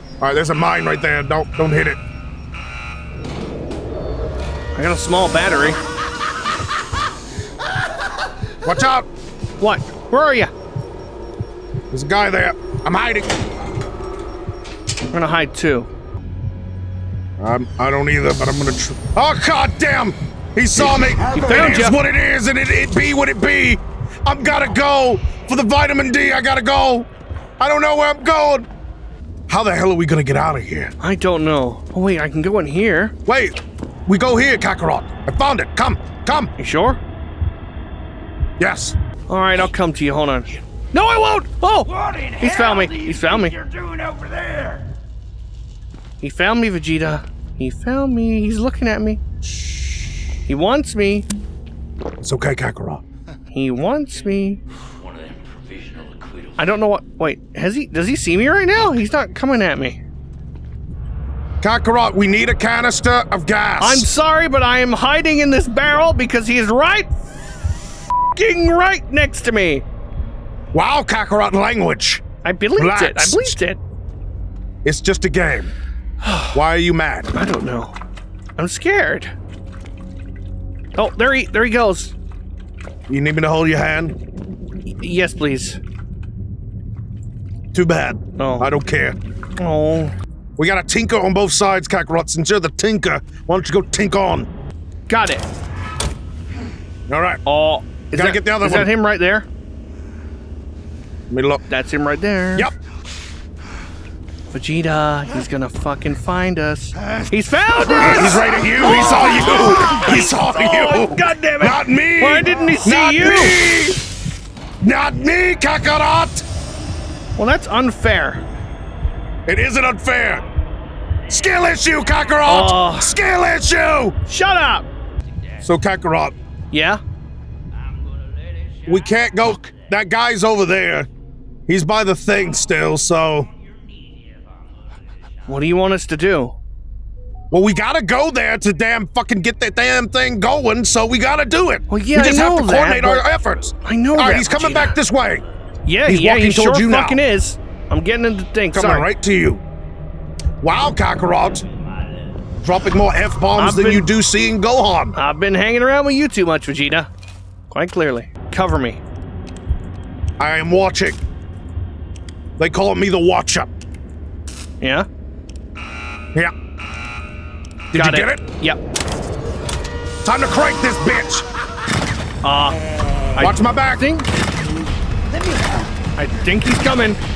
right, there's a mine right there. Don't don't hit it. I got a small battery. Watch out. What? Where are you? There's a guy there. I'm hiding. I'm gonna hide too. Um, I don't either, but I'm gonna. Tr- oh God damn! He saw me. He found it is ya. what it is, and it, it be what it be. I'm gotta go for the vitamin D. I gotta go. I don't know where I'm going. How the hell are we gonna get out of here? I don't know. Oh wait, I can go in here. Wait, we go here, Kakarot. I found it. Come, come. You sure? Yes. All right, I'll come to you. Hold on. No, I won't. Oh, What he's found me. do He's found me. think You're doing over there. He found me, Vegeta. He found me. He's looking at me. Shh. He wants me. It's okay, Kakarot. He wants me. I don't know what. Wait, has he? Does he see me right now? He's not coming at me. Kakarot, we need a canister of gas. I'm sorry, but I am hiding in this barrel because he is right, fing right next to me. Wow, Kakarot language. I believed it. I believed it. It's just a game. Why are you mad? I don't know. I'm scared. Oh, there he, there he goes. You need me to hold your hand? Y- yes, please. Too bad. No. I don't care. Oh, We got a tinker on both sides, Kakarot. Since you're the tinker, why don't you go tink on? got it. All right. Oh, is Gotta that, get the other is one. that him right there? Let me look. That's him right there. Yep. Vegeta, he's gonna fucking find us. He's found us! He's right at you. He saw oh, you. He saw Oh, you. God damn it! Not me. Why didn't he see Not you? Me. Not me, Kakarot. Well, that's unfair. It isn't unfair. Skill issue, Kakarot. Oh. Skill issue. Shut up! So, Kakarot, Yeah? we can't go. That guy's over there. He's by the thing still, so. What do you want us to do? Well, we gotta go there to damn fucking get that damn thing going, so we gotta do it. Well, yeah, we just I have know to that, coordinate our efforts. I know All right, that, he's coming Vegeta. back this way. Yeah, He's yeah, walking he towards sure you now. fucking is. I'm getting into things. Coming Sorry. right to you. Wow, Kakarot. Dropping more F bombs than been- you do seeing Gohan. I've been hanging around with you too much, Vegeta. Quite clearly. Cover me. I am watching. They call me the Watcher. Yeah? Yeah. Did Got you get it? Yep. Time to crank this bitch. Uh, I Watch my back. think. I think he's coming.